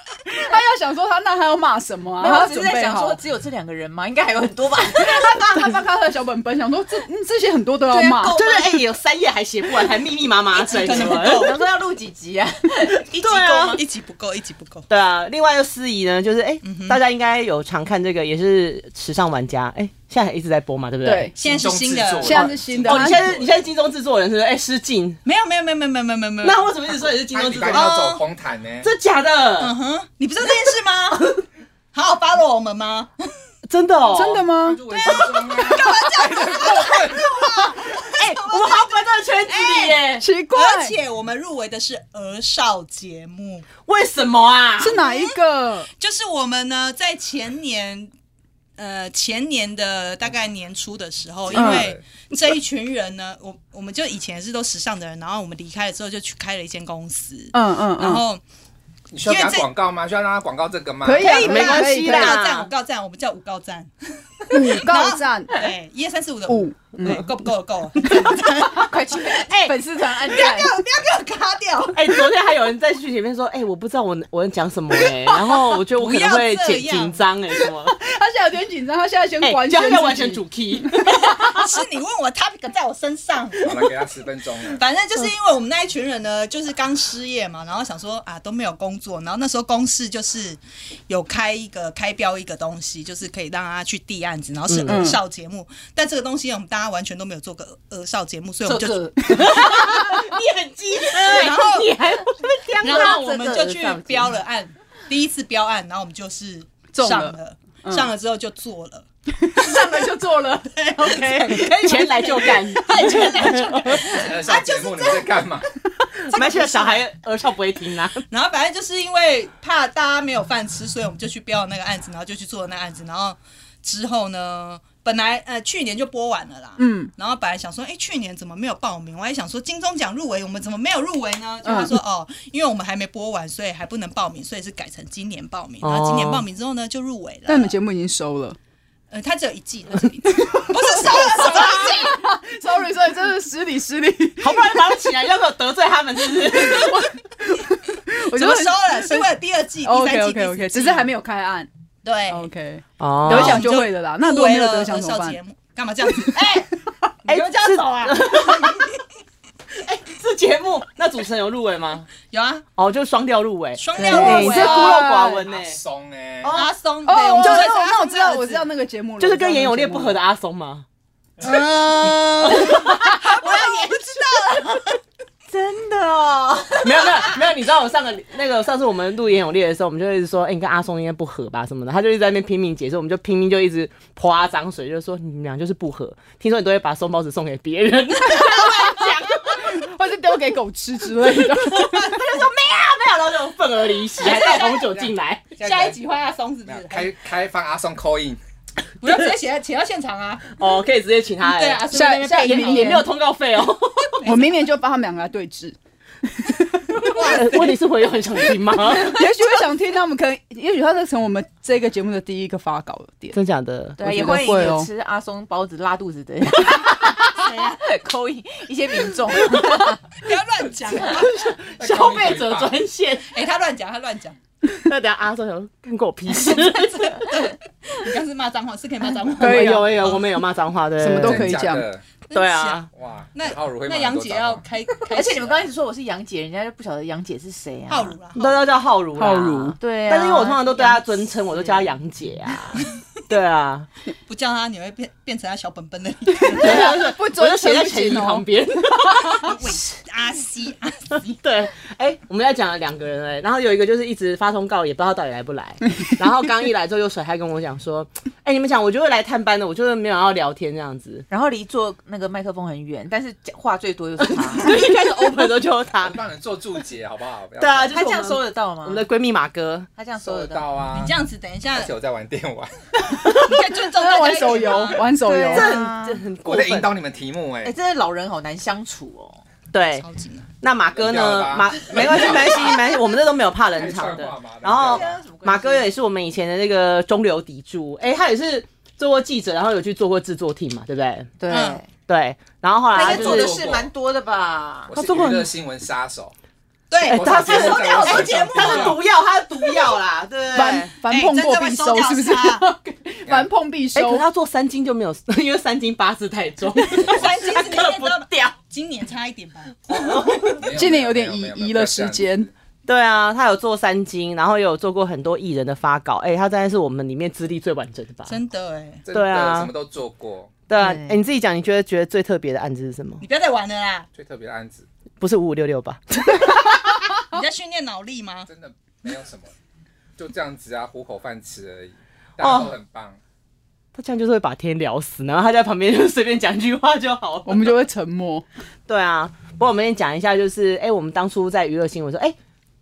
他要想说他那他要骂什么啊？没有，他我要只是准在备想好说，，只有这两个人吗？应该还有很多吧。他翻他翻开他的小本本，想说这嗯这些很多都要骂对啊，够就是哎、有三页还写不完，还密密麻麻整什么可能不够想说要录几集啊？一集对啊够吗？一集不够，一集不够。 对啊，另外又司仪呢，就是哎、大家应该有常看这个，也是时尚玩家，哎、现在还一直在播嘛，对不对？对，现在是新的，金钟制作现在是新的哦，你现在啊是你现在是金钟制作人是不是？哎、失敬，没有没有没有没有没有没有没有没有。那为什么一直说你是金他钟礼制拜作六人？哦要走红毯呢，真假的？嗯哼，你不知道这件事吗？ 好好 follow 我们吗？真的哦，真的吗？就围观众啊，哎、我们好滚到圈子里耶、奇怪，而且我们入围的是儿少节目，为什么啊？是哪一个？就是我们呢在前年。呃，前年的大概年初的时候，因为 这一群人呢，我我们就以前是都时尚的人，然后我们离开了之后就去开了一间公司，嗯嗯然嗯，后你需要给他广告吗？需要让他广告这个吗？可以啊，没关系五啦告站，五告站，我们叫五告 站，五告站对，一二三四五的五嗯五，，对，够不够？够 了，快去粉丝团按赞，不要给我卡掉，哎、昨天还有人在剧里面说，哎、我不知道我我能讲什么哎、然后我觉得我可能会不要这紧样紧张哎什么，他现在有点紧张，他现在先哎、完就全要完全自己主 key。是你问我 topic 在我身上。好了，给他十分钟啊了。反正就是因为我们那一群人呢，就是刚失业嘛，然后想说啊都没有工作，然后那时候公司就是有开一个开标一个东西，就是可以让他去递案子，然后是嗯儿少节目，但这个东西我们大家完全都没有做过儿少节目，所以我们就你很机智，然后你还不是这样然啊后我们就去标了案，第一次标案，然后我们就是中上了嗯上了之后就做了。上来就做了， ，OK，钱来就 干，二上节目你在干嘛？没事，小孩儿少不会听啊啦。然后反正就是因为怕大家没有饭吃，所以我们就去标了那个案子，然后就去做了那个案子，然后。之后呢，本来呃去年就播完了啦，嗯，然后本来想说，哎、去年怎么没有报名？我还想说金钟奖入围，我们怎么没有入围嗯呢？就他说、哦，因为我们还没播完，所以还不能报名，所以是改成今年报名。哦然后今年报名之后呢，就入围了。但你们节目已经收了呃，它只有一季，它只有一季，不是收了收了，sorry sorry，真的失礼失礼， 好不容易忙起来，要给我得罪他们是不是？我怎么收了？是为了第二季、第三季、 OK 第 OK 四 OK，季，只是还没有开案对，OK，哦得奖就会的啦。那如果没有得奖入怎围了儿少么办节？目，干嘛这样 子？哎、哎，你们这样走啊？ 是节目，那主持人有入围吗？有啊，哦，就双调入围，双哎料哇你入这围孤塞啊，陋寡闻呢阿，松哎，阿松，哦，对，我们就知会道说那我知道，阿松 我知道的那个节目了，就是跟我知道那个严永烈节目不合的阿松吗？儿子。嗯，我要也不知真的哦，没有没有没有，你知道我上个那个上次我们录严永烈的时候，我们就一直说，哎、你跟阿松应该不合吧什么的，他就一直在那边拼命解释，我们就拼命就一直泼阿张水，就说你们俩就是不合。听说你都会把松包子送给别 人， 或者丢给狗吃之类的。没有，然后就愤而离席，还带红酒进 来。道。下一集换阿松是不没有是？开开放阿松 call in，我要直接写 到写到现场啊！哦，可以直接请他、哎对啊，阿松下在那边下配也一音名也没有通告费哦。 我明年就帮他们两个来对峙，呃问题是我友很想听吗？也许会想听他们，可能也许他这成我们这个节目的第一个发稿的 点。真假的？我对啊，觉也得欢迎会有哦吃阿松包子拉肚子的人，扣一一些民众，不要乱讲啊！消费者专线。哎，他乱讲，他乱讲。那等下阿松想说干过我屁 事？你刚是骂脏话，是可以骂脏话。可以啊有有有，我们有骂脏话的，什么都可以真假的对啊。哇，那浩啊如会骂那很多杨姐脏话要开，开而且你们刚开始说我是杨姐，人家就不晓得杨姐是谁啊。浩如啦，都要叫浩如啦，浩如对啊，但是因为我通常都对她尊称，我都叫她杨姐啊。 对啊，不叫他你会变变成他小本 本的对啊，不我准哦就写在哦陈怡旁边。 喂阿西阿西。对，哎、我们在讲了两个人哎、然后有一个就是一直发通告，也不知道到底来不 来。然后刚一来之后，又甩开跟我讲说，哎、你们讲，我就会来探班的，我就是没有要聊天这样子。然后离坐那个麦克风很远，但是讲话最多就是他。 所以一开始 open 的时候就是他 我，帮你做注解好不好？不要对啊，就是他这样我收们得到吗？我们的闺蜜马哥，他这样收收得得到，到啊。你这样子，等一下而且我在玩电玩，你可以尊重大家玩一点手游吗，玩手游对，这啊很这很过我在引分。导你们题目哎、哎，真的老人好难相处哦。对，超级难。那马哥冷掉了呢？吧马没关系，没关系，没关系，我们这都没有怕冷场太的串话嘛。然后冷掉了马哥也是我们以前的那个中流砥柱，哎、他也是做过记者，然后有去做过制作厅嘛，对不对？对，嗯对，然后后来他应该就做是的事蛮多的吧？我他做是过娱很乐新闻杀手，对，哎他是我收掉我我的节目他是毒药，他是毒药啦，对 不凡对？凡碰过哎真的必收，会是不是 收？掉他凡碰必哎、可收是。他做三金就没有， 因为三金八字太重，三金 是克你不知道吗？掉。今年差一点吧，没今年有点移没没移没有了时间，对啊，他有做三金，然后也有做过很多艺人的发稿，哎、他真的是我们里面资历最完整的吧？真的哎，不要这样子真的对啊什么都做过。对啊，对哎、你自己讲，你觉得觉得最特别的案子是什么？你不要再玩了啦！最特别的案子，不是五五六六吧？你在训练脑力吗？真的没有什么，就这样子啊，糊口饭吃而已，大家都很棒。他这样就是会把天聊死，然后他在旁边就 随便讲句话就好了。我们就会沉默。对啊，不过我们先讲一下，就是哎、我们当初在娱乐新闻说，哎、